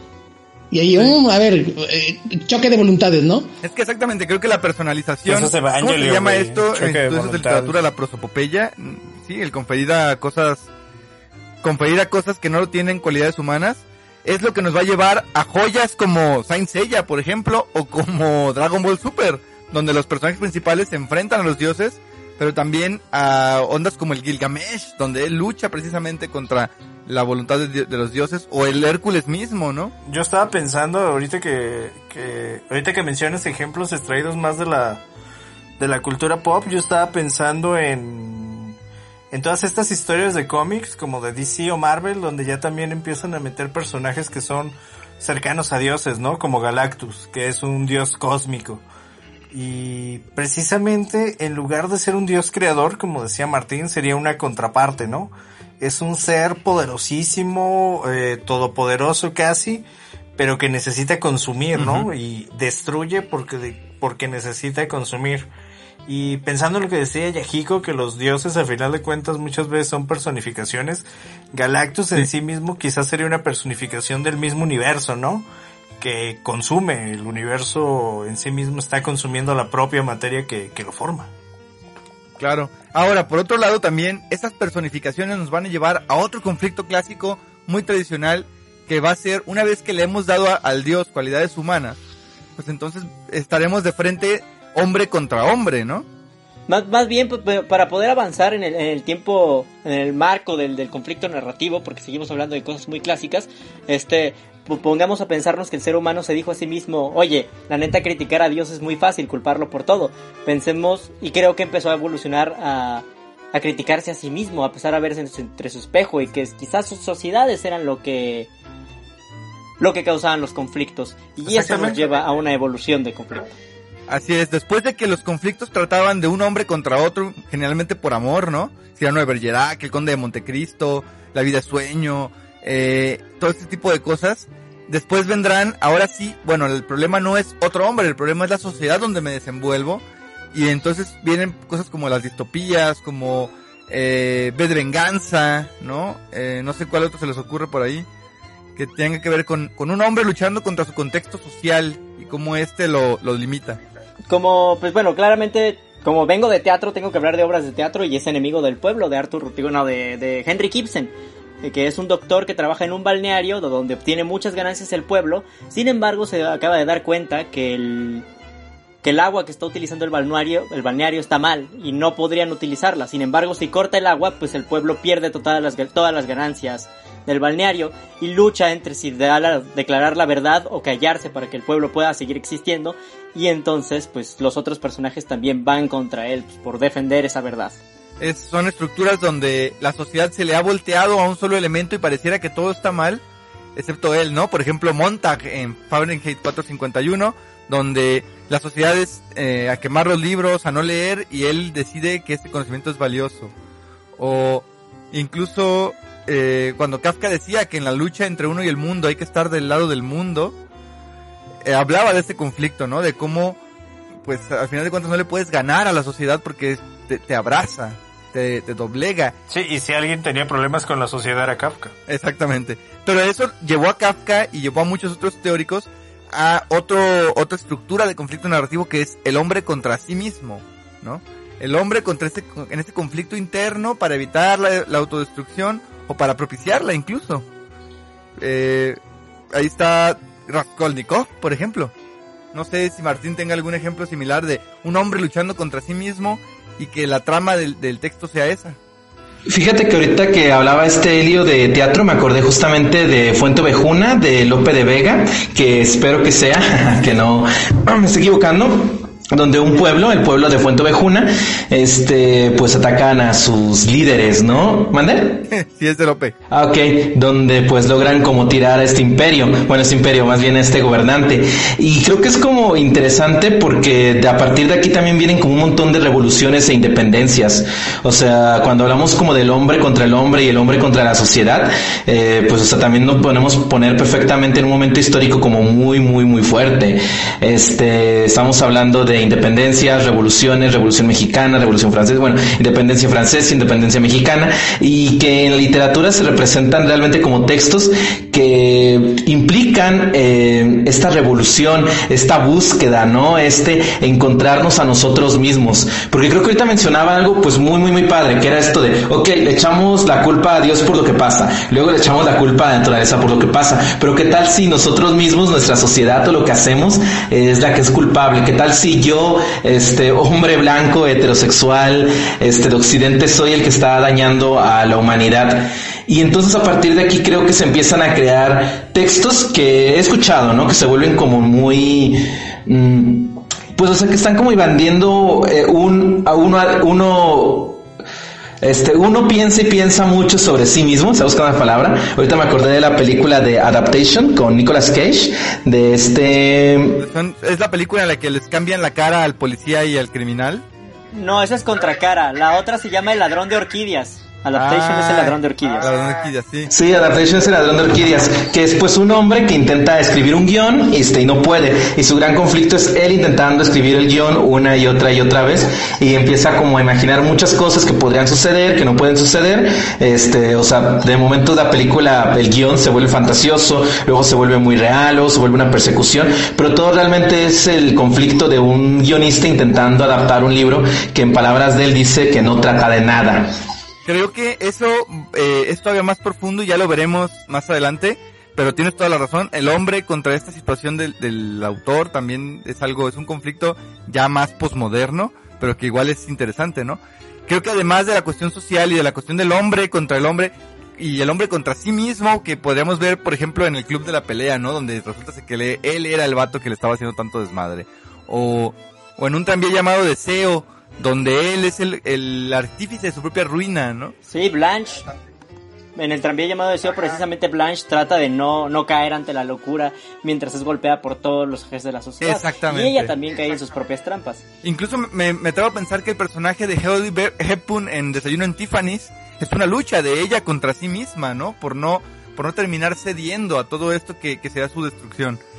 Y ahí, um, a ver, eh, choque de voluntades, ¿no? Es que exactamente, creo que la personalización. Eso es ¿Cómo se llama esto? En de estudios de literatura, la prosopopeya. Sí, el conferir a cosas. Conferir a cosas que no tienen cualidades humanas. Es lo que nos va a llevar a joyas como Saint Seiya, por ejemplo, o como Dragon Ball Super, donde los personajes principales se enfrentan a los dioses, pero también a ondas como el Gilgamesh, donde él lucha precisamente contra la voluntad de, los dioses, o el Hércules mismo, ¿no? Yo estaba pensando ahorita que, que ahorita que mencionas ejemplos extraídos más de la de la cultura pop, yo estaba pensando en en todas estas historias de cómics como de DC o Marvel donde ya también empiezan a meter personajes que son cercanos a dioses, ¿no? Como Galactus, que es un dios cósmico. Y precisamente en lugar de ser un dios creador, como decía Martín, sería una contraparte, ¿no? Es un ser poderosísimo, eh, todopoderoso casi, pero que necesita consumir, ¿no? Y destruye porque, porque necesita consumir. Y pensando en lo que decía Yahiko, que los dioses al final de cuentas muchas veces son personificaciones, Galactus en sí mismo quizás sería una personificación del mismo universo, ¿no? Que consume, el universo en sí mismo está consumiendo la propia materia que, que lo forma. Claro. Ahora, por otro lado, también estas personificaciones nos van a llevar a otro conflicto clásico muy tradicional que va a ser una vez que le hemos dado a- al dios cualidades humanas, pues entonces estaremos de frente hombre contra hombre, ¿no? Más, más bien pues, para poder avanzar en el, en el tiempo, en el marco del, del conflicto narrativo, porque seguimos hablando de cosas muy clásicas, este, po- pongamos a pensarnos que el ser humano se dijo a sí mismo, oye, la neta criticar a Dios es muy fácil, culparlo por todo. Pensemos, y creo que empezó a evolucionar a, a criticarse a sí mismo, a empezar a verse entre su espejo y que quizás sus sociedades eran lo que lo que causaban los conflictos y eso nos lleva a una evolución de conflicto. Así es, después de que los conflictos trataban de un hombre contra otro, generalmente por amor, ¿no? Cyrano de Bergerac, el conde de Montecristo, la vida es sueño, eh, todo este tipo de cosas. Después vendrán, ahora sí, bueno, el problema no es otro hombre, el problema es la sociedad donde me desenvuelvo. Y entonces vienen cosas como las distopías, como eh, venganza, ¿no? Eh, no sé cuál otro se les ocurre por ahí. Que tenga que ver con, con un hombre luchando contra su contexto social y cómo este lo, lo limita. Como, pues bueno, claramente, como vengo de teatro, tengo que hablar de obras de teatro y es enemigo del pueblo de Arthur, digo, no, de, de Henry Gibson, eh, que es un doctor que trabaja en un balneario do- donde obtiene muchas ganancias el pueblo, sin embargo se acaba de dar cuenta que el, que el agua que está utilizando el balneario, el balneario está mal y no podrían utilizarla, sin embargo si corta el agua, pues el pueblo pierde todas las, todas las ganancias del balneario y lucha entre si declarar la verdad o callarse para que el pueblo pueda seguir existiendo y entonces pues los otros personajes también van contra él pues, por defender esa verdad. Es, son estructuras donde la sociedad se le ha volteado a un solo elemento y pareciera que todo está mal, excepto él, ¿no? Por ejemplo, Montag en Fahrenheit 451, donde la sociedad es eh, a quemar los libros, a no leer, y él decide que ese conocimiento es valioso. O incluso eh, cuando Kafka decía que en la lucha entre uno y el mundo hay que estar del lado del mundo, eh, hablaba de este conflicto, ¿no? De cómo, pues al final de cuentas no le puedes ganar a la sociedad porque te, te abraza, te, te doblega. Sí, y si alguien tenía problemas con la sociedad era Kafka. Exactamente. Pero eso llevó a Kafka y llevó a muchos otros teóricos a otro, otra estructura de conflicto narrativo que es el hombre contra sí mismo, ¿no? El hombre contra este, en este conflicto interno para evitar la, la autodestrucción o para propiciarla incluso. Eh, ahí está Raskolnikov, por ejemplo. No sé si Martín tenga algún ejemplo similar de un hombre luchando contra sí mismo y que la trama del, del texto sea esa. Fíjate que ahorita que hablaba este Helio de teatro, me acordé justamente de Fuente Ovejuna, de Lope de Vega, que espero que sea, que no me estoy equivocando, donde un pueblo, el pueblo de Fuente Ovejuna, este, pues atacan a sus líderes, ¿no? ¿Mande? sí, es de Lope. Ah, ok, donde pues logran como tirar a este imperio, bueno, este imperio, más bien a este gobernante. Y creo que es como interesante porque de- a partir de aquí también vienen como un montón de revoluciones e independencias. O sea, cuando hablamos como del hombre contra el hombre y el hombre contra la sociedad, eh, pues o sea, también nos podemos poner perfectamente en un momento histórico como muy, muy, muy fuerte. Este, estamos hablando de independencias, revoluciones, revolución mexicana, revolución francesa, bueno, independencia francesa, independencia mexicana, y que en literatura se representan realmente como textos que implican eh, esta revolución, esta búsqueda, ¿no? Este encontrarnos a nosotros mismos. Porque creo que ahorita mencionaba algo pues muy, muy, muy padre, que era esto de, ok, le echamos la culpa a Dios por lo que pasa, luego le echamos la culpa a la naturaleza por lo que pasa, pero qué tal si nosotros mismos, nuestra sociedad o lo que hacemos es la que es culpable, qué tal si yo, este, hombre blanco, heterosexual, este, de occidente, soy el que está dañando a la humanidad. Y entonces a partir de aquí creo que se empiezan a crear textos que he escuchado, ¿no? Que se vuelven como muy... mm, pues o sea que están como invadiendo eh, un, a uno, a uno este, uno piensa y piensa mucho sobre sí mismo, se busca una palabra. Ahorita me acordé de la película de Adaptation con Nicolas Cage, de este... Es la película en la que les cambian la cara al policía y al criminal. No, esa es Contracara. La otra se llama El ladrón de orquídeas. Adaptation Ah, es el ladrón de orquídeas. La ladrón de orquídeas, sí. Sí, Adaptation es el ladrón de orquídeas, que es pues un hombre que intenta escribir un guion este, y no puede. Y su gran conflicto es él intentando escribir el guion una y otra y otra vez y empieza como a imaginar muchas cosas que podrían suceder, que no pueden suceder. Este, o sea, de momento la película, el guion se vuelve fantasioso, luego se vuelve muy real, o se vuelve una persecución, pero todo realmente es el conflicto de un guionista intentando adaptar un libro que en palabras de él dice que no trata de nada. Creo que eso eh, es todavía más profundo y ya lo veremos más adelante. Pero tienes toda la razón. El hombre contra esta situación del, del autor también es algo, es un conflicto ya más posmoderno, pero que igual es interesante, ¿no? Creo que además de la cuestión social y de la cuestión del hombre contra el hombre y el hombre contra sí mismo, que podríamos ver, por ejemplo, en el club de la pelea, ¿no? Donde resulta que él era el vato que le estaba haciendo tanto desmadre. O, o en un tranvía llamado Deseo, donde él es el, el artífice de su propia ruina, ¿no? Sí, Blanche. En el tranvía llamado Deseo, precisamente Blanche trata de no, no caer ante la locura mientras es golpeada por todos los jefes de la sociedad. Exactamente. Y ella también cae en sus propias trampas. Incluso me, me atrevo a pensar que el personaje de Be- Hepburn en Desayuno en Tiffany's es una lucha de ella contra sí misma, ¿no? Por no, por no terminar cediendo a todo esto que, que será su destrucción.